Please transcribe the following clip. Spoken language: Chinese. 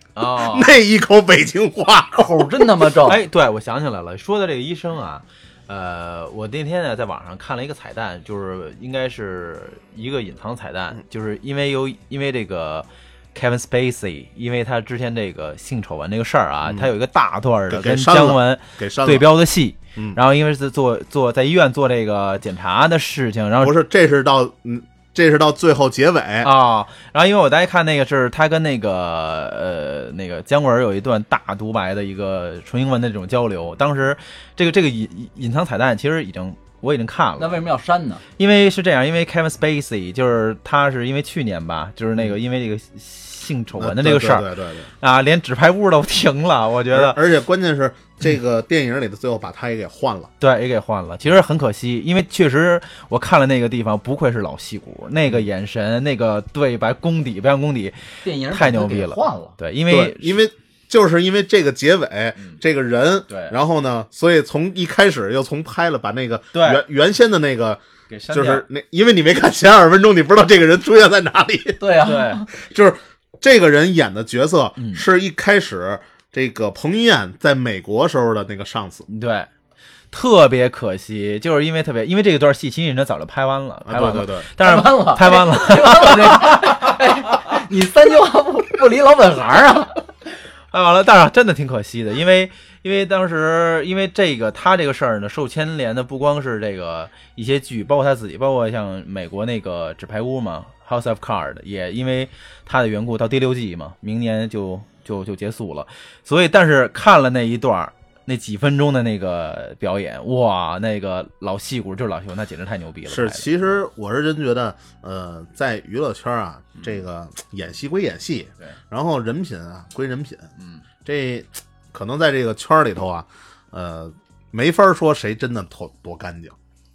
哦， 那一口北京话，口真他妈正，哦哎，对，我想起来了，说的这个医生啊，呃，我那天呢在网上看了一个彩蛋，就是应该是一个隐藏彩蛋，嗯就是因为有因为这个 Kevin Spacey，因为他之前这个性丑闻这个事儿啊，他有一个大段儿的嗯给给跟删了姜文给删了。对标的戏，嗯然后因为是做做在医院做这个检查的事情，然后不是，这是到嗯，这是到最后结尾 啊、然后因为我大家看那个是他跟那个呃那个姜文儿有一段大独白的一个纯英文的这种交流，当时这个这个隐隐隐藏彩蛋其实已经我已经看那了，为什么要删呢？因为是这样，因为 Kevin Spacey 就是他是因为去年吧，就是那个因为这个性丑闻的这个事儿对对对对。啊，连纸牌屋都停了，我觉得而而且关键是这个电影里的最后把他也给换了，对也给换了，其实很可惜，因为确实我看了那个地方，不愧是老戏骨，那个眼神，那个对白功底，表演功底电影太牛逼了，换了。对，因为嗯对，因为就是因为这个结尾，这个人，对然后呢，所以从一开始又重拍了，把那个对原原先的那个给删就掉是那，因为你没看前二十分钟，你不知道这个人出现在哪里， 对 啊，对，就是这个人演的角色嗯是一开始这个彭于晏在美国时候的那个上司，对，特别可惜，就是因为特别，因为这段戏其实人家早就拍完了，啊拍完了，对对对但是拍完了拍完了，别问我这个哎 你三句话不不离老本行啊！拍完了，但是真的挺可惜的，因为因为当时因为这个他这个事儿呢，受牵连的不光是这个一些剧，包括他自己，包括像美国那个纸牌屋嘛，《House of Cards》也因为他的缘故，到第六季嘛，明年就就就结束了，所以但是看了那一段儿。那几分钟的那个表演，哇，那个老戏骨就是老戏骨，那简直太牛逼了！是，拍的其实我是真觉得，呃，在娱乐圈啊，这个演戏归演戏，嗯对然后人品啊归人品，嗯，这可能在这个圈儿里头啊，呃，没法说谁真的多多干净，